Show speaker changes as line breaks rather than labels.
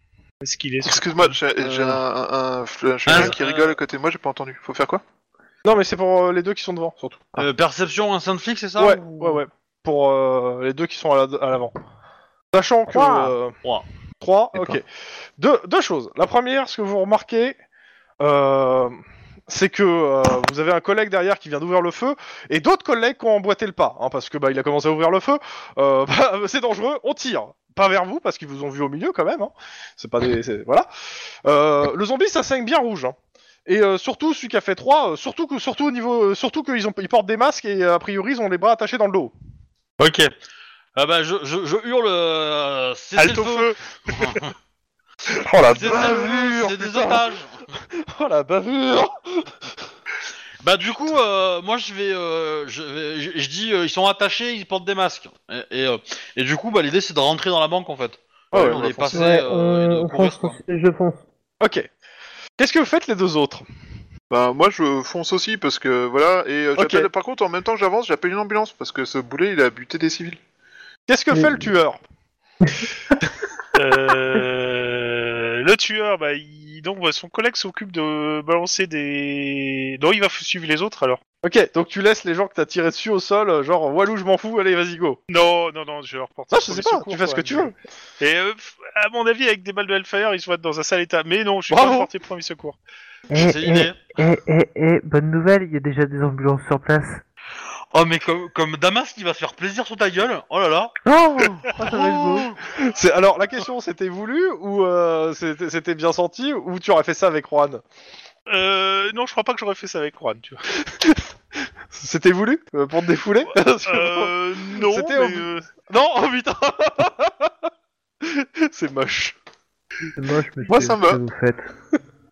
Est-ce qu'il est sur-
Excuse-moi, j'ai j'ai
Euh.
un, un, un- un
Ah,
qui
euh.
rigole à côté de moi, j'ai pas entendu. Faut faire quoi
non, mais c'est pour euh, les deux qui sont devant, surtout.
Ah.
Euh, perception, instant flic, c'est ça
Ouais,
ou-
ouais, ouais. Pour euh, les deux qui sont à la- à l'avant. Sachant que.
Trois.
euh,
Trois.
trois,
D'accord.
ok. Deux, deux choses. La première, ce que vous remarquez, euh, c'est que euh, vous avez un collègue derrière qui vient d'ouvrir le feu et d'autres collègues qui ont emboîté le pas, hein, parce que bah, il a commencé à ouvrir le feu. Euh, bah, c'est dangereux, on tire. Pas vers vous parce qu'ils vous ont vu au milieu quand même. Hein. C'est pas des, c'est- voilà. Euh, le zombie ça saigne bien rouge. hein. Et euh, surtout celui qui a fait 3, surtout que surtout au niveau, euh, surtout qu'ils ont, ils portent des masques et euh, a priori ils ont les bras attachés dans le dos.
Ok. Ah bah je, je, je hurle. euh, cessez
Halte au
le
feu Oh la
Cessez
vache.
le feu, C'est des
putain.
otages
Oh la bavure
Bah du coup, euh, moi je vais, euh, je, vais- je, je dis, euh, ils sont attachés, ils portent des masques. Et, et, euh, et du coup, bah l'idée c'est de rentrer dans la banque en fait.
Ah ouais,
on
bah,
est passé
Ouais,
euh, et
on-
de
on
courir,
fonce,
quoi.
je fonce.
Ok. Qu'est-ce que vous faites les deux autres
Bah moi je fonce aussi parce que voilà et euh,
Ok.
j'appelle- par contre en même temps que j'avance j'appelle une ambulance parce que ce boulet il a buté des civils.
Qu'est-ce que
Mais-
fait le tueur
Euh, le tueur, bah, il... donc bah, son collègue s'occupe de balancer des. Non, il va suivre les autres alors.
Ok, donc tu laisses les gens que t'as tiré dessus au sol, euh, genre Walou, je m'en fous, allez, vas-y, go.
Non, non, non, je vais reporter.
Ah, je
sur
sais
les
pas,
secours,
tu fais ce que
quoi,
tu
mais-
veux.
Et euh, pff, à mon avis, avec des balles de Hellfire, ils se voient dans un sale état. Mais non, je suis
Bravo.
pas porté premier secours.
Eh,
C'est
eh,
l'idée.
eh, eh, eh, bonne nouvelle, il y a déjà des ambulances sur place.
Oh mais comme, comme Damas qui va se faire plaisir sur ta gueule. Oh là là.
Oh, oh, ça va être beau.
C'est- Alors, la question, c'était voulu ou euh, c'était c'était bien senti ou tu aurais fait ça avec Juan
Euh, non, je crois pas que j'aurais fait ça avec Juan, tu vois.
C'était voulu euh, Pour te défouler
Euh, non,
C'était
mais,
au-
euh,
Non, oh putain C'est moche.
C'est moche, mais
Moi,
c'est
ça
ce
me va.
que vous faites.